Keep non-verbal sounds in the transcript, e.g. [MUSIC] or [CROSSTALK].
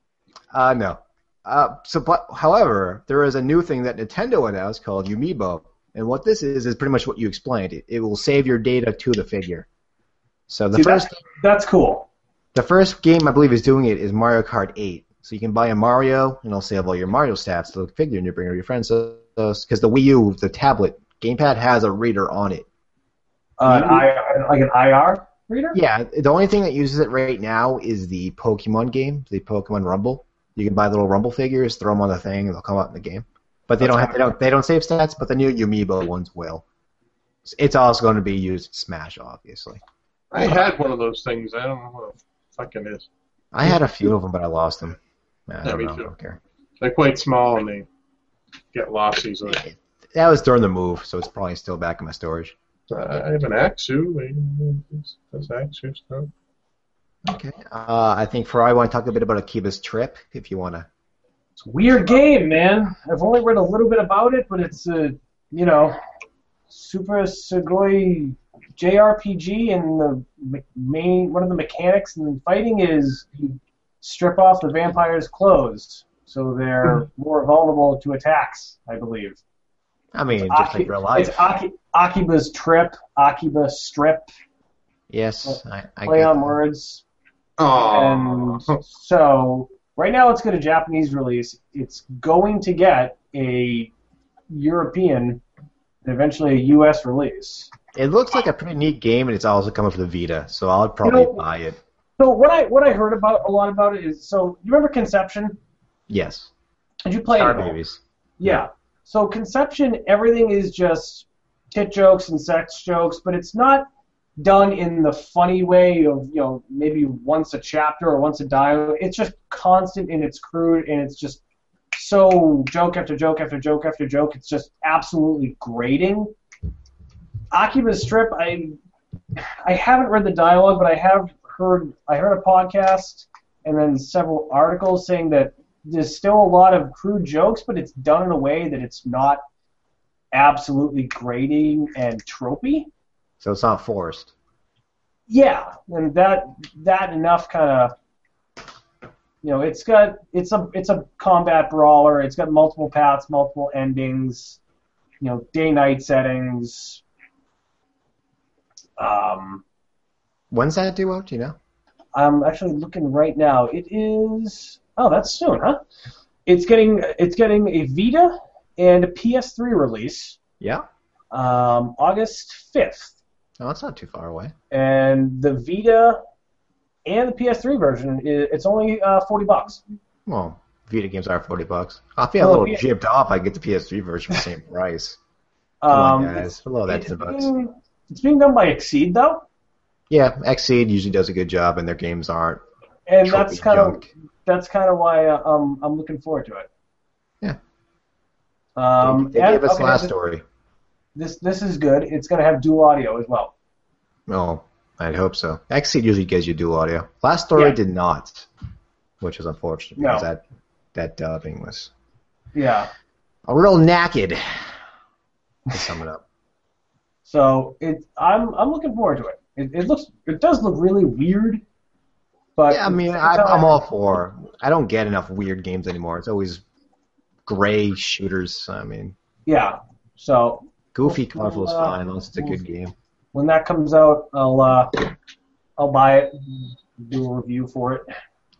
Uh, no. Uh, so, but, however, there is a new thing that Nintendo announced called Amiibo, and what this is is pretty much what you explained. It, it will save your data to the figure. So the See, that- first, That's cool. the first game I believe is doing it is Mario Kart 8. So you can buy a Mario, and it'll save all your Mario stats to the figure, and you bring it to your friends. Because the Wii U, the tablet gamepad has a reader on it. Uh, Mm-hmm. an IR, like an IR reader. Yeah, the only thing that uses it right now is the Pokemon game, the Pokemon Rumble. You can buy little Rumble figures, throw them on the thing, and they'll come out in the game. But they don't have they don't they don't save stats, but the new Amiibo ones will. It's also going to be used in Smash, obviously. I had one of those things. I don't know what the fuck it is. I had a few of them, but I lost them. I Yeah, don't me know, I too. don't care. They're quite small and they get lost easily. That was during the move, so it's probably still back in my storage. Uh, I have an Axu. That's Axu stuff. Okay. Uh, I think for I want to talk a bit about Akiba's trip, if you want to. It's a weird game, man. I've only read a little bit about it, but it's a you know super Sugoi JRPG, and the me- main one of the mechanics in fighting is you strip off the vampire's clothes, so they're more vulnerable to attacks. I believe. I mean, just Aki- Uh, like real life. It's Aki- Akiba's trip. Akiba strip. yes, I, I play get on that. words. Oh, And [LAUGHS] so right now it's got a Japanese release. It's going to get a European and eventually a US release. It looks like a pretty neat game, and it's also coming for the Vita, so I'll probably know- buy it. So what I what I heard about a lot about it is so you remember Conception? Yes, Did you play it? Star at all? Babies. Yeah. So conception, everything is just tit jokes and sex jokes, but it's not done in the funny way of you know maybe once a chapter or once a dialogue. It's just constant and it's crude and it's just so joke after joke after joke after joke. It's just absolutely grating. Akiba's strip, I I haven't read the dialogue, but I have heard I heard a podcast and then several articles saying that there's still a lot of crude jokes, but it's done in a way that it's not absolutely grating and tropey. So it's not forced. Yeah, and that that enough kind of you know it's got it's a it's a combat brawler. It's got multiple paths, multiple endings, you know, day night settings. Um, When's that due out? Do you know? I'm actually looking right now. It is oh, that's soon, huh? It's getting it's getting a Vita and a PS3 release Yeah. um, August 5th, No, it's not too far away. and the Vita and the PS3 version i- it's only uh, 40 bucks. Well, Vita games are forty bucks. I feel Well, a little if jibbed off. I get the PS3 version for the [LAUGHS] same price. Um, Come on, guys, below that It's, ten it's bucks. being, it's being done by Exceed though, Yeah, Xseed usually does a good job, and their games aren't. and tropey that's kind of junk. that's kind of why uh, um, I'm looking forward to it. Yeah. Um, they, they and- gave us okay, last this- story. This this is good. It's gonna have dual audio as well. Oh, I'd hope so. Xseed usually gives you dual audio. Last story Yeah. did not, which is unfortunate No. because that that dubbing was Yeah. a real knackered. To sum it up. So it, I'm I'm looking forward to it. It, it looks it does look really weird, but Yeah, I mean, I, I'm all for. I don't get enough weird games anymore. It's always gray shooters. I mean, yeah. So goofy colorful is Well, uh, fine unless it's a good game. when that comes out, I'll uh, I'll buy it, do a review for it.